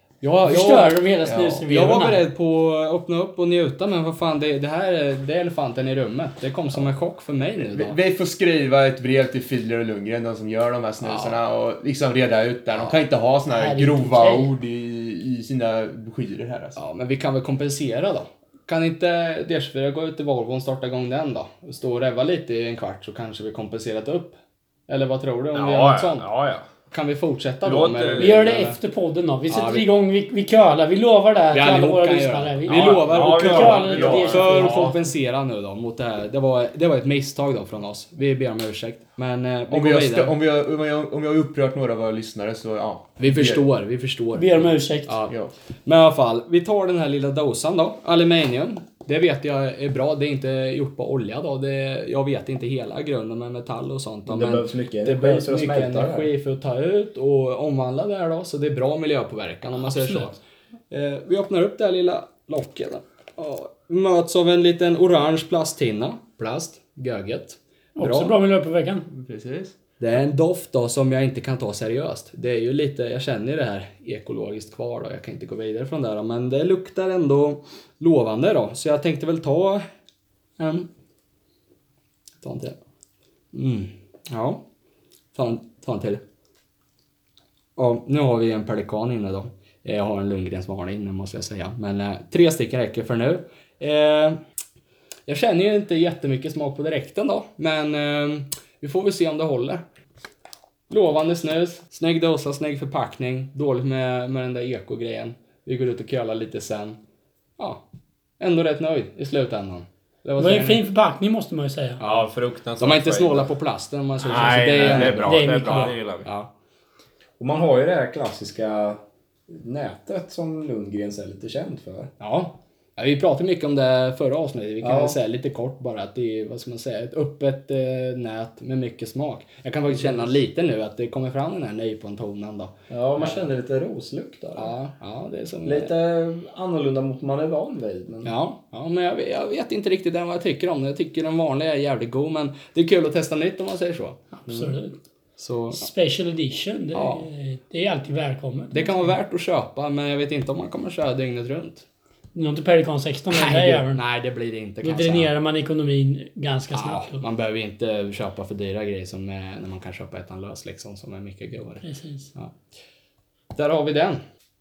Jag, Förstör jag, de hela jag var snusrevyerna? beredd på att öppna upp och njuta men vad fan, det, det här är, det är elefanten i rummet. Det kom som en chock för mig nu vi, då. vi får skriva ett brev till Fiddler och Lundgren, de som gör de här snusarna, och liksom reda ut det. här. De kan inte ha såna Det här här är inte grova okej. ord i, i sina broschyrer här alltså. Ja, men vi kan väl kompensera då. Kan inte D24 gå ut till Volvon och starta igång den då? Stå och reva lite i en kvart så kanske vi kompenserat upp. Eller vad tror du om vi gör något sånt? ja, ja. Kan vi fortsätta då? Låter- med- Vi gör det efter podden då. Vi sätter vi- igång, vi, vi curlar. Vi lovar det här Vi till alla allihop våra kan göra lyssnare. det. Vi, Vi Ja, lovar ja, och vi lovar curlar det. Ja. för att Ja. kompensera nu då mot det här. Det var, det var ett misstag då från oss. Vi ber om ursäkt. Men eh, vi Om går jag, vidare. stö- om, jag, om, jag, om jag har upprört några av våra lyssnare så ja. Vi förstår, vi förstår. ber om ursäkt. Ja. ja. Men i alla fall, vi tar den här lilla dosan då. Aluminium. Det vet jag är bra. Det är inte gjort på olja då. Det, jag vet inte hela grunden med metall och sånt. Då, Det men behövs mycket det energi behövs för att mycket smälta det här. energi för att ta ut och omvandla det här då. Så det är bra miljöpåverkan om man säger så. Eh, vi öppnar upp det här lilla locket. Ja, möts av en liten orange plasthinna. Plast. Göget. Också bra miljöpåverkan. Precis. Det är en doft då som jag inte kan ta seriöst. Det är ju lite, jag känner ju det här ekologiskt kvar då, jag kan inte gå vidare från det då, men det luktar ändå lovande då. Så jag tänkte väl ta en... Ta en till. Mm. Ja. Ta en, ta en till. Ja, nu har vi en pelikan inne då. Eh, Jag har en Lundgren som har den inne måste jag säga. Men eh, tre stycken räcker för nu. Eh, jag känner ju inte jättemycket smak på direkten då, men eh, vi får väl se om det håller. Lovande snus, snygg dosa, snygg förpackning, dåligt med, med den där ekogrejen. Vi går ut och kölar lite sen. Ja, ändå rätt nöjd i slutändan. Det Det var var ju en fin förpackning måste man ju säga. Ja, fruktansvärt. De är inte skit. snåla på plasten om man säger så. så Nej, nej, det är bra. det är Det är mycket bra. bra. Det gillar vi. Ja. Och man har ju det här klassiska nätet som Lundgrens är lite känd för. Ja. ja. Vi pratade mycket om det förra avsnittet. Vi kan Ja. väl säga lite kort bara att det är, vad ska man säga, ett öppet eh, nät med mycket smak. Jag kan faktiskt känna lite nu att det kommer fram den här nypontonen då. Ja, man känner lite roslukt där. Ja, ja det är som... Lite annorlunda mot man är van vid. Men... Ja, ja men jag, jag vet inte riktigt än vad jag tycker om den. Jag tycker den vanliga är jävligt god men det är kul att testa nytt om man säger så. Absolut. Så Special edition. Det, Mm. Ja. det är alltid välkommet. det kan vara värt att köpa men jag vet inte om man kommer köra dygnet runt. Nu har inte Pelikan 16 den där Nej, det, jäveln. nej, det blir det inte Då kan jag säga. dränerar man ekonomin ganska Ja, snabbt. då. Ah, man behöver ju inte köpa för dyra grejer som eh, när man kan köpa ettan lös liksom som är mycket grovare. Precis. Där har vi den.